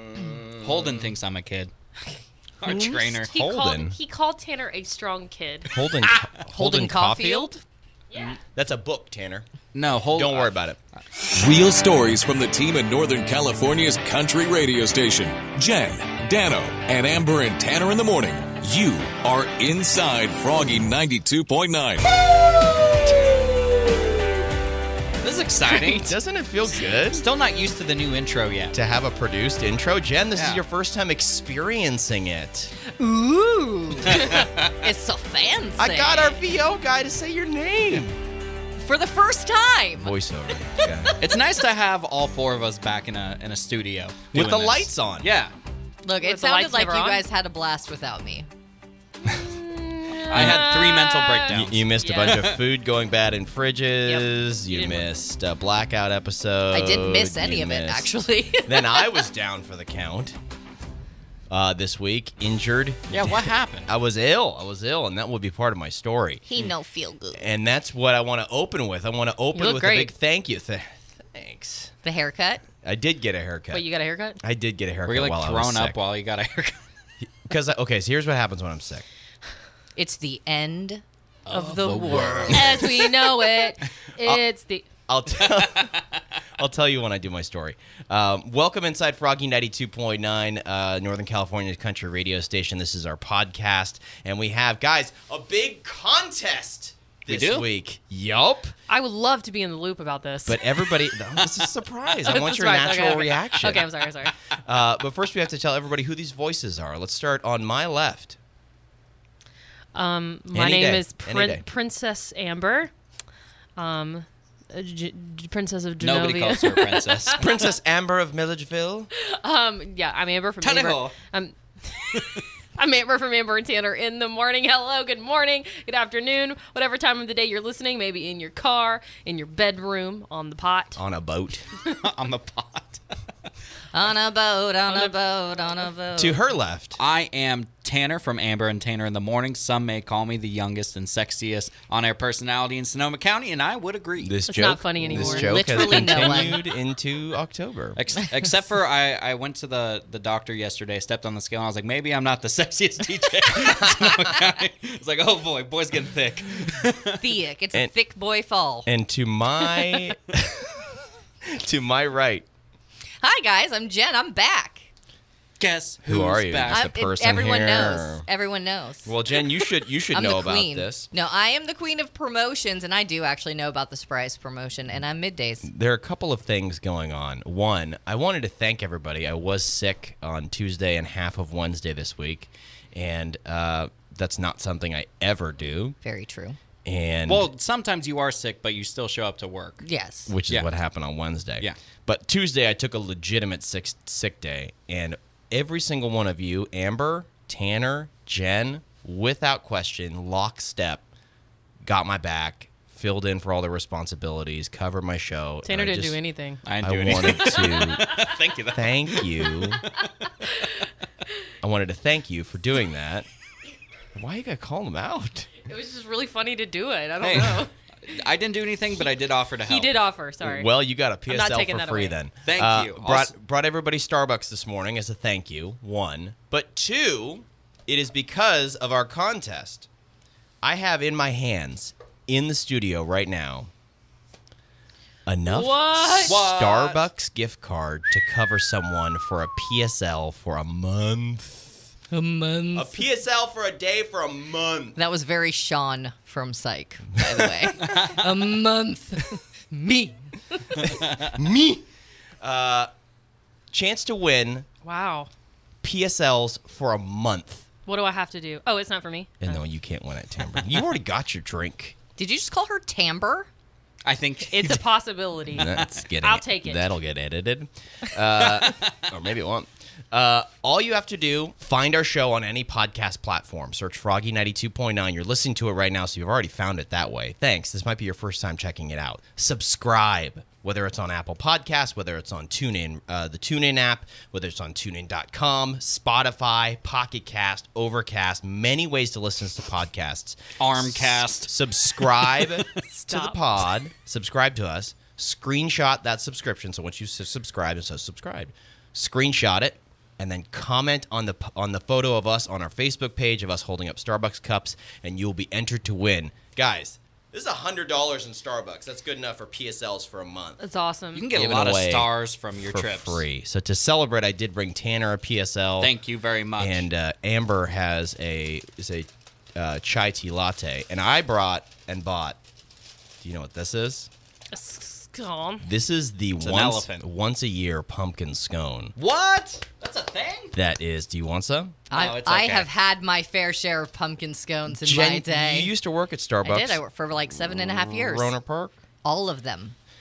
Holden thinks I'm a kid. Our trainer. He Holden? called he called Tanner a strong kid. Holden, Ah, Holden Caulfield? Yeah. That's a book, Tanner. No, Holden. Don't worry about it. Real stories from the team at Northern California's country radio station. Jen, Dano, and Amber and Tanner in the morning. You are inside Froggy 92.9. This is exciting. Doesn't it feel good Still not used to the new intro yet. to have a produced intro, Jen? This Yeah. is your first time experiencing it. Ooh. it's so fancy. I got our VO guy to say your name. For the first time. Voiceover. Yeah. It's nice to have all four of us back in a in a studio With doing the this. lights on. Yeah, Look, Were it the sounded lights like you never on? guys had a blast without me. I had three mental You, breakdowns. you missed a bunch of food going bad in fridges. You You, didn't- missed a blackout episode. I didn't miss any You of it, missed- actually. then I was down for the count uh, this week, injured. yeah, what happened? I was ill. I was ill, and that will be part of my story. he no feel good. And that's what I want to open with. I want to open look with a great. big thank you. Th- thanks. The haircut? I did get a haircut. Wait, you got a haircut? I did get a haircut. Were you like while thrown up while you got a haircut? Because okay, so here's what happens when I'm sick. It's the end Of, the, world. world as we know it. Uh, It's the I'll tell. I'll tell you when I do my story. Um, welcome inside Froggy ninety two point nine, uh, Northern California country radio station. This is our podcast, and we have guys a big contest We this do? week. Yup. I would love to be in the loop about this. But everybody, no, this is a surprise. I want That's your right. natural Okay, okay. reaction. Okay, I'm sorry, I'm sorry. Uh, but first, we have to tell everybody who these voices are. Let's start on my left. Um, my Any name day. is Any day. Prin- Princess Amber, um, uh, J- J- Princess of Nobody Genovia. calls her a princess. Princess Amber of Milledgeville. um, yeah, I'm Amber from Amber. Tannehill. Um, I'm Amber from Amber and Tanner in the morning. Hello, good morning, good afternoon, whatever time of the day you're listening. Maybe in your car, in your bedroom, on the pot. On a boat. on the pot. on a boat, on a boat, on a boat. to her left. I am Tanner from Amber and Tanner in the Morning. Some may call me the youngest and sexiest on air personality in Sonoma County, and I would agree. This It's not funny anymore. This joke Literally has no one. continued into October. Ex- except for I, I went to the, the doctor yesterday, stepped on the scale, and I was like, maybe I'm not the sexiest DJ. in Sonoma County. It's like, oh boy, boy's getting thick. thick. It's And- a thick boy fall. And to my to my right. Hi, guys. I'm Jen. I'm back. Guess Who who's are you? Back? Just I'm, a person everyone here. knows. Everyone knows. Well, Jen, you should you should I'm know the about queen. this. No, I am the queen of promotions, and I do actually know about the surprise promotion, and I'm middays. There are a couple of things going on. One, I wanted to thank everybody. I was sick on Tuesday and half of Wednesday this week, and uh, that's not something I ever do. Very true. And Well, sometimes you are sick, but you still show up to work. Yes. which is Yeah. what happened on Wednesday. Yeah. But Tuesday, I took a legitimate sick, sick day, and every single one of you, Amber, Tanner, Jen, without question, lockstep, got my back, filled in for all the responsibilities, covered my show. and Tanner I didn't just- do anything. I didn't do I anything. wanted to Thank you. though. thank you. I wanted to thank you for doing that. Why you gotta call them out? It was just really funny to do it. I don't Hey, know. I didn't do anything, but I did offer to help. Oh. He did offer. Sorry. Well, you got a not PSL taking for that free away. then. Uh, Thank you. Brought Also- brought everybody Starbucks this morning as a thank you. One, but two, it is because of our contest. I have in my hands in the studio right now enough What? What? Starbucks gift card to cover someone for a PSL for a month. A month. A PSL for a day for a month. That was very Sean from Psych, by the way. a month. Me. Me. Uh, chance to win wow. PSLs for a month. What do I have to do? Oh, it's not for me. And no, you can't win at Timbre. You already got your drink. Did you just call her Tamber? I think It's a possibility. That's getting. I'll take it. That'll get edited, uh, or maybe it won't. Uh, all you have to do, find our show on any podcast platform. Search Froggy 92.9. You're listening to it right now, so you've already found it that way. Thanks. This might be your first time checking it out. Subscribe, whether it's on Apple Podcasts, whether it's on TuneIn, uh, the TuneIn app, whether it's on TuneIn.com, Spotify, Pocket Cast, Overcast, many ways to listen to podcasts. Armcast. Subscribe to the Stop. pod. Subscribe to us. Screenshot that subscription. So once you su- subscribe, and so subscribe, screenshot it, and then comment on the p- on the photo of us on our Facebook page of us holding up Starbucks cups, and you'll be entered to win, guys. This is hundred dollars in Starbucks. That's good enough for PSLs for a month That's awesome. You can get a Give it lot of away stars from your for trips. free. So to celebrate, I did bring Tanner a PSL. Thank you very much. Oh. And uh, Amber has a is a uh, chai tea latte, and I brought and bought. Do you know what this is? A s- scone. This is the an once elephant. once a year pumpkin scone. what? That's a thing. That is. Do you want some? Oh, I, it's I okay. have had my fair share of pumpkin scones in my day. you used to work at Starbucks. I did. I worked for like seven and a half years. Roner Park. All of them.